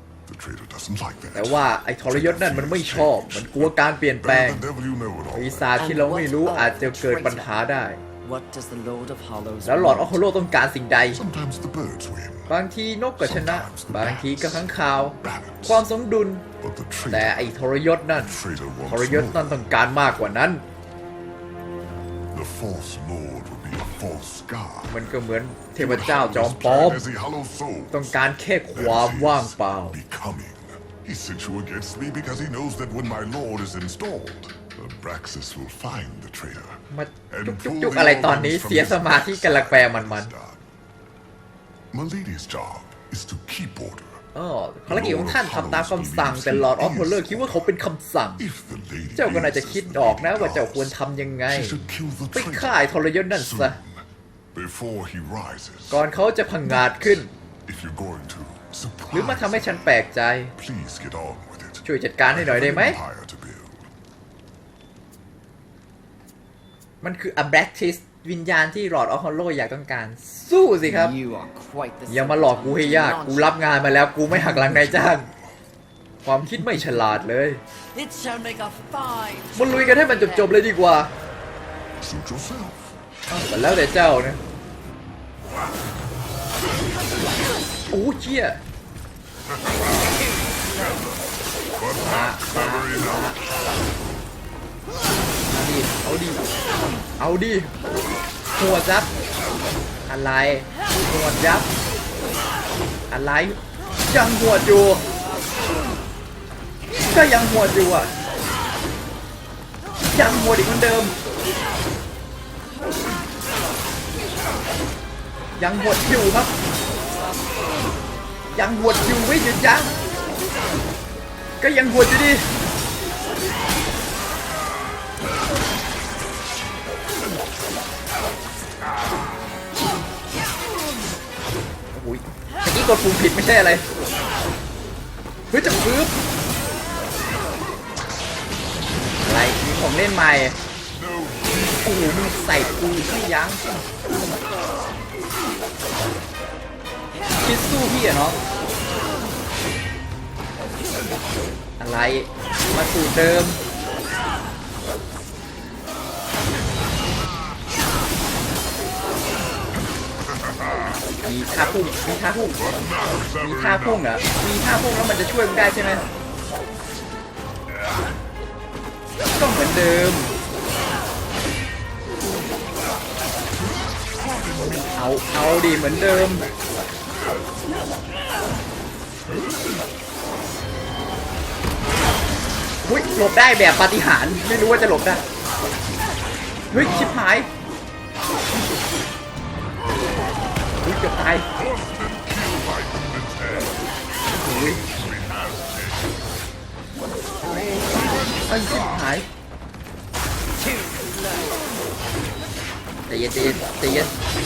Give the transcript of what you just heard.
The traitor doesn't like that. แต่ว่าไอ้ทรยศนั่นมันไม่ชอบ มันกลัวการเปลี่ยนแปลง Better the devil you know it all. ปีศาจที่เราไม่รู้อาจจะเกิดปัญหาได้ What does the Lord of Hollows แล้วหลอดออ want? โคโลต้องการสิ่งใด Sometimes the birds win, บางทีนกก็ชนะ บางทีก็ข้างคาว balance. ความสมดุล But the แต่ไอ้ทรยศนั่นทรยศนั่นต้องการมากกว่านั้น มันก็เหมือนเทพเจ้าจอมปลอมต้องการแค่ความว่างเปล่า He sent you against me because he knows that when my lord is installed, Abraxas will find the traitor. มาจุกๆอะไรตอนนี้เสียสมาธิกันละแปรมันมัน My lady's job is to keep order. อ๋อภารกิจของท่านทำตามคำสั่งแต่หลอดออฟโคเลอร์คิดว่าเขาเป็นคำสั่ง If the lady เจ้าก็น่าจะ is คิดออกนะว่าเจ้าควรทำยังไง she should kill the ไป traitor ฆ่าไอ้ทรยศนั่นซะ soon, before he rises. ก่อนเขาจะพังงาดขึ้น If you're going to หรือมา surprise ทำให้ฉันแปลกใจ please get on with it. ช่วยจัดการให้หน่อยได้ไหม Empire to build. มันคือ a b r a c t i s วิญญาณที่หลอดออฟโคโลอยากต้องการ สู้สิครับ You are quite the อย่ามาหลอกกูให้ยาก กูรับงานมาแล้วกูไม่หักหลังนายจ้าง ความคิดไม่ฉลาดเลย It shall make a fine มันลุยกันให้มันจบๆเลยดีกว่า Suit yourself. แต่แล้วแต่เจ้านะโอ้เชี่ย But not clever enough. เอา ดิเอาดิเอาดิหัวจับอะไรหัวจับอะไรยังหัวอยู่ก็ยังหัวอยู่อะยังหัวอีกเหมือนเดิม ยังหัวดอยู่ครับ ยังหัวดอยู่ไม่หยุดยั้งก็ยังหัวอยู่ดิ กี้กดปุ่มผิดไม่ใช่อะไรเฮ้ยจะฟื้บอะไรมีผมเล่นใหม่โอ้โหมึงใส่กูไม่ยั้งคิดสู้พี่อะเนาะอะไรมาสูตรเดิม มีท่าพุ่งมีท่าพุ่งมีท่าพุ่งเหรอมีท่าพุ่งแล้วมันจะช่วยมึงได้ใช่ไหมก็เหมือนเดิม เอาเอาดีเหมือนเดิมหุ้ยหลบได้แบบปาฏิหาริย์ไม่รู้ว่าจะหลบได้หุ้ยชิบหาย อุ้ยเกือบตายอุ้ยไอ้ยชิบหายใจเย็นใจเย็นใจเย็น